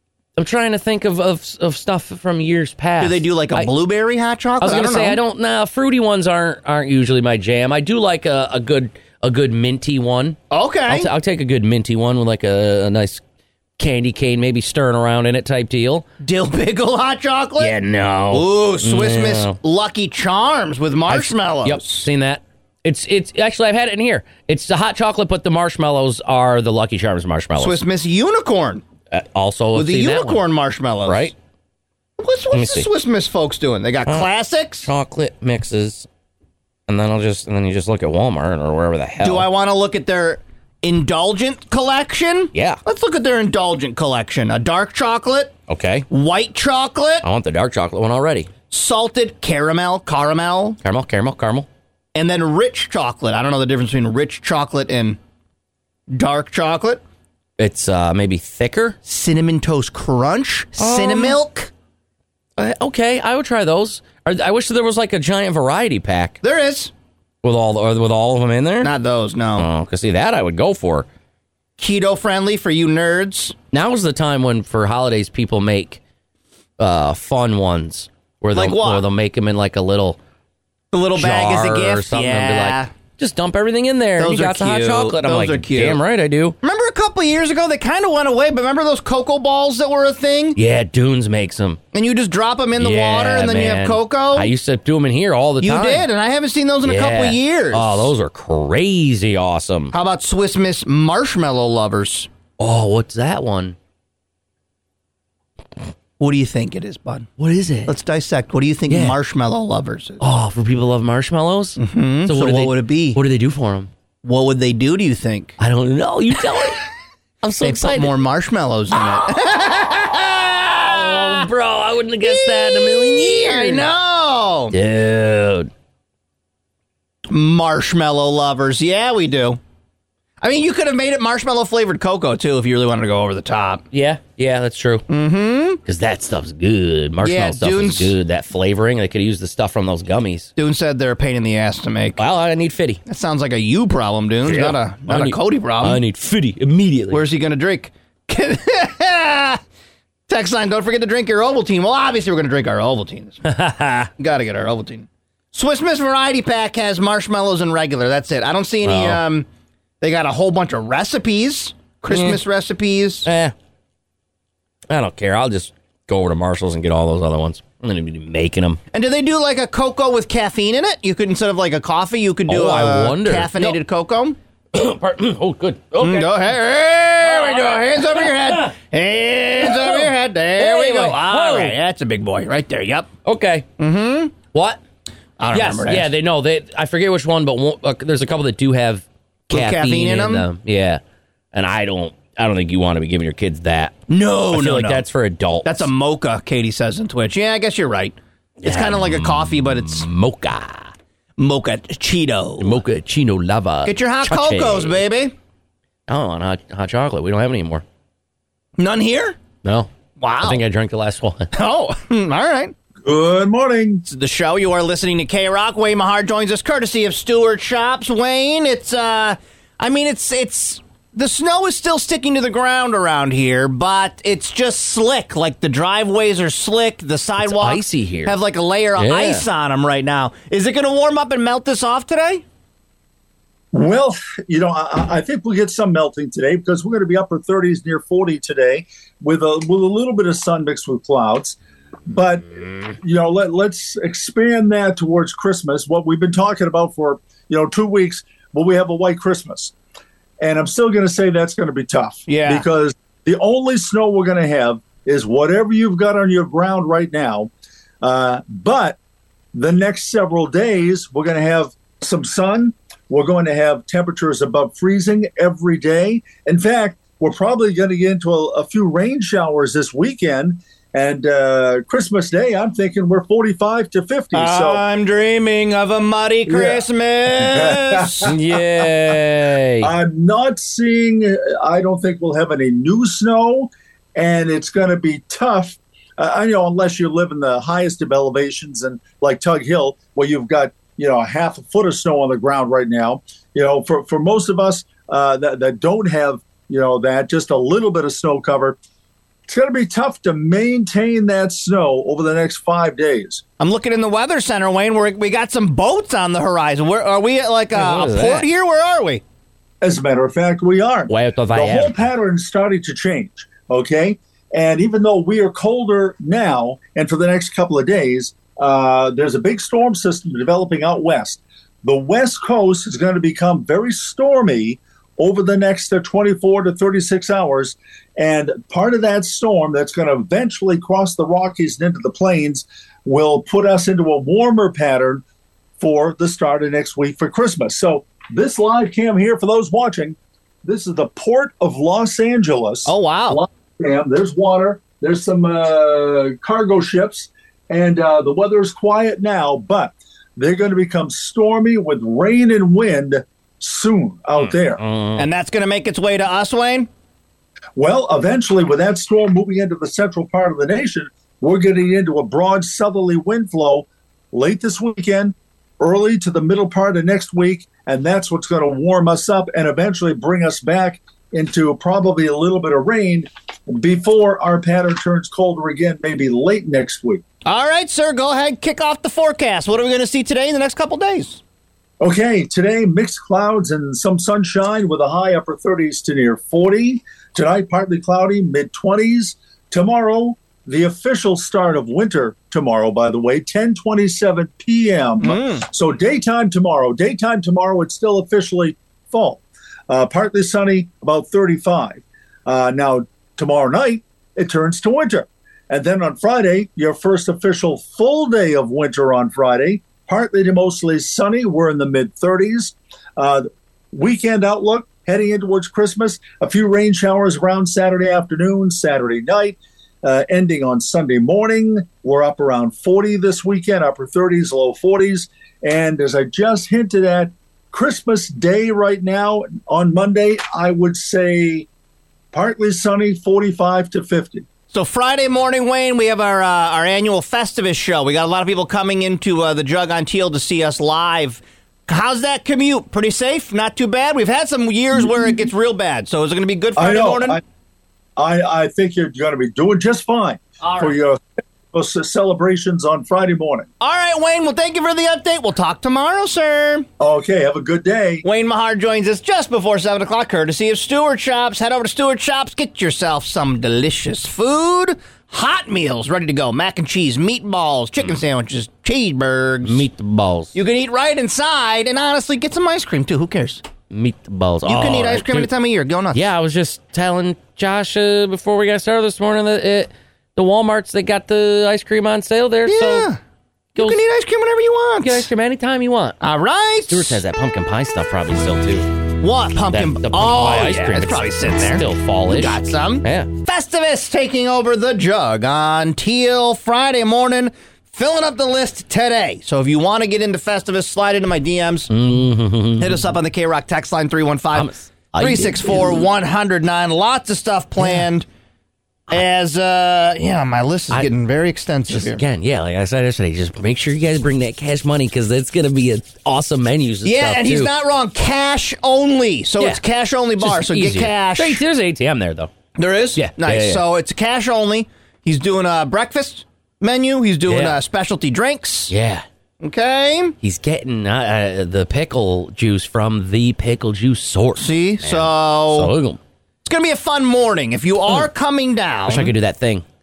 I'm trying to think of, of of stuff from years past. Do they do like a I- blueberry hot I chocolate? was gonna say know. I don't. Nah, fruity ones aren't aren't usually my jam. I do like a, a good a good minty one. Okay. I'll, t- I'll take a good minty one with like a, a nice candy cane, maybe stirring around in it type deal. Dill pickle hot chocolate. Yeah, no. Ooh, Swiss No. Miss Lucky Charms with marshmallows. Yep, seen that. It's it's actually I've had it in here. It's the hot chocolate, but the marshmallows are the Lucky Charms marshmallows. Swiss Miss Unicorn Uh, also, with the seen that one. unicorn marshmallows. right? What's, me what's the see. Swiss Miss folks doing? They got classics. Chocolate mixes, and then I'll just and then you just look at Walmart or wherever the hell. Do I want to look at their indulgent collection? Yeah. Let's look at their indulgent collection. A dark chocolate, Okay, white chocolate, I want the dark chocolate one already. salted caramel, caramel, Caramel, caramel, caramel. and then rich chocolate. I don't know the difference between rich chocolate and dark chocolate. It's uh, maybe thicker. Cinnamon Toast Crunch, Um. Cinnamilk. Uh, okay, I would try those. Or, I wish there was like a giant variety pack There is. with all the, or with all of them in there. Not those, no. oh, cause see that I would go for. Keto friendly for you nerds. Now is the time when for holidays people make uh, fun ones where they'll Like what? where they'll make them in like a little The little bag is jar a gift. or something yeah. and be like, just dump everything in there. and Those you are got some hot cute. chocolate. I'm Those like, are cute. damn right I do. remember a couple years ago they kind of went away, but remember those cocoa balls that were a thing? Yeah, Dunes makes them And you just drop them in the Yeah, water and then you man. have cocoa? I used to do them in here all the you time. did, and I haven't seen those in a Yeah. couple years. Oh, those are crazy awesome. How about Swiss Miss Marshmallow Lovers? Oh, what's that one? What do you think it is, bud? What is it? Let's dissect. What do you think Yeah. Marshmallow Lovers is? Oh, for people who love marshmallows. Mm-hmm. So So, do what they- would it be? What do they do for them? What would they do, do you think? I don't know. You tell it. I'm so They excited, put more marshmallows in it. Oh, bro. I wouldn't have guessed that in a million years. I know. dude. Marshmallow Lovers. Yeah, we do. I mean, you could have made it marshmallow flavored cocoa, too, if you really wanted to go over the top. Yeah, yeah, that's true. Mm-hmm. Because that stuff's good. Marshmallow Yeah, stuff Dunes- is good. That flavoring, they could use the stuff from those gummies. Dune said they're a pain in the ass to make. Well, I need fitty. That sounds like a you problem, Dune. Not a not I a need- Cody problem. I need fitty immediately. Where's he going to drink? Text line, don't forget to drink your Ovaltine. Well, obviously, we're going to drink our Ovaltine. This Got to get our Ovaltine. Swiss Miss Variety Pack has marshmallows and regular. That's it. I don't see any. Oh. Um, they got a whole bunch of recipes, Christmas recipes. Eh, I don't care. I'll just go over to Marshall's and get all those other ones. I'm going to be making them. And do they do like a cocoa with caffeine in it? You could instead of like a coffee, you could do Oh, I a wonder. caffeinated No. cocoa. oh, good. Okay. Mm, Go ahead. There we go. Hands over your head. Hands over your head. There we go. Anyway. All Whoa. right, that's a big boy right there. Yep. Okay. Mm-hmm. What? I don't Yes. remember that. Yeah. They know. They. I forget which one, but one, uh, there's a couple that do have caffeine, caffeine in 'em? Yeah. And I don't. I don't think you want to be giving your kids that. No, I feel Oh, no, like no. that's for adults. That's a mocha, Katie says on Twitch. Yeah, I guess you're right. It's kind of like a coffee, but it's mocha, mocha Cheeto. mocha chino lava. Get your hot Chache. cocos, baby. I don't want hot, hot chocolate. We don't have any anymore. None here? No. Wow. I think I drank the last one. oh, all right. Good morning. It's the show. You are listening to K Rock. Wayne Mahar joins us courtesy of Stewart Shops. Wayne, it's uh I mean it's it's the snow is still sticking to the ground around here, but it's just slick. Like the driveways are slick. The sidewalks icy here. have like a layer of Yeah. ice on them right now. Is it going to warm up and melt this off today? Well, you know, I, I- I think we'll get some melting today because we're going to be upper 30s, near 40 today, with a with a little bit of sun mixed with clouds. But you know, let let's expand that towards Christmas. What we've been talking about for you know two weeks, will we have a white Christmas? And I'm still going to say that's going to be tough. Yeah. Because the only snow we're going to have is whatever you've got on your ground right now. Uh, but the next several days, we're going to have some sun. We're going to have temperatures above freezing every day. In fact, we're probably going to get into a, a few rain showers this weekend. And uh, Christmas Day, I'm thinking we're 45 to 50. so I'm dreaming of a muddy Christmas. Yay. I'm not seeing, I don't think we'll have any new snow, and it's going to be tough Uh, I know unless you live in the highest of elevations and like Tug Hill, where you've got you know a half a foot of snow on the ground right now. You know, for for most of us uh, that that don't have you know that just a little bit of snow cover, it's going to be tough to maintain that snow over the next five days. I'm looking in the weather center, Wayne. Where we got some boats on the horizon. Where are we? At like a, Yeah, what a is port that? here? Where are we? As a matter of fact, we are. Puerto the Vallarta. whole pattern started to change. Okay, and even though we are colder now, and for the next couple of days, uh, there's a big storm system developing out west. The west coast is going to become very stormy over the next uh, 24 to 36 hours, and part of that storm that's going to eventually cross the Rockies and into the plains will put us into a warmer pattern for the start of next week for Christmas. So this live cam here for those watching. This is the port of Los Angeles. Oh wow! Lot- Cam, there's water. There's some uh, cargo ships, and uh, the weather is quiet now, but they're going to become stormy with rain and wind soon out there. And that's going to make its way to us, Wayne. Well, eventually, with that storm moving into the central part of the nation, we're getting into a broad southerly wind flow late this weekend, early to the middle part of next week, and that's what's going to warm us up and eventually bring us back into probably a little bit of rain before our pattern turns colder again, maybe late next week. All right, sir. Go ahead, kick off the forecast. What are we going to see today in the next couple days? Okay, today mixed clouds and some sunshine with a high upper 30s to near 40. Tonight, partly cloudy, mid 20s. Tomorrow, the official start of winter tomorrow, by the way, 10:27 p.m. So daytime tomorrow. Daytime tomorrow, it's still officially fall. Uh, partly sunny, about 35. Uh, now tomorrow night, it turns to winter. And then on Friday, your first official full day of winter on Friday, partly to mostly sunny. We're in the mid 30s. Uh, weekend outlook heading in towards Christmas. A few rain showers around Saturday afternoon, Saturday night, uh, ending on Sunday morning. We're up around 40 this weekend, upper 30s, low 40s. And as I just hinted at, Christmas Day right now on Monday, I would say partly sunny, 45 to 50. So Friday morning, Wayne, we have our uh, our annual Festivus show. We got a lot of people coming into uh, the Drug on Teal to see us live. How's that commute? Pretty safe, not too bad. We've had some years where it gets real bad. So is it going to be good I Friday know. morning? I, I, I think you're going to be doing just fine for your those celebrations on Friday morning. All right, Wayne. Well, thank you for the update. We'll talk tomorrow, sir. Okay, have a good day. Wayne Mahar joins us just before 7 o'clock, courtesy of Stewart Shops. Head over to Stewart Shops, get yourself some delicious food. Hot meals ready to go mac and cheese, meatballs, chicken sandwiches, cheeseburgers. Meatballs. You can eat right inside, and honestly, get some ice cream too. Who cares? Meatballs. Oh, You can eat ice cream any time of year. Go nuts. Yeah, I was just telling Josh uh, before we got started this morning that it, the Walmarts they got the ice cream on sale there. Yeah. So you go can eat ice cream whenever you want. get ice cream anytime you want. All right. Stewart has that pumpkin pie stuff probably still too. What? That, Pumpkin. the pumpkin oh, pie ice yeah, cream. It's probably sitting there. Still fallish. We got some. Yeah. Festivus taking over the jug on Teal Friday morning, filling up the list today. So if you want to get into Festivus, slide into my DMs. Mm-hmm. Hit us up on the K Rock text line 315 364 109. Lots of stuff planned. As uh yeah, my list is getting very extensive Just here. again, yeah, like I said yesterday, just make sure you guys bring that cash money because it's gonna be an awesome menus. And yeah, stuff, and he's too. not wrong. Cash only. So Yeah. it's cash only Just bar. So easier. get cash. There- There's an ATM there though. There is? Yeah. Nice. Yeah, yeah, So it's cash only. He's doing a breakfast menu. He's doing Yeah. uh, specialty drinks. Yeah. Okay. He's getting uh, uh, the pickle juice from the pickle juice source. See? oh. So, So we're gonna- it's going to be a fun morning. If you are coming down, wish I could do that thing.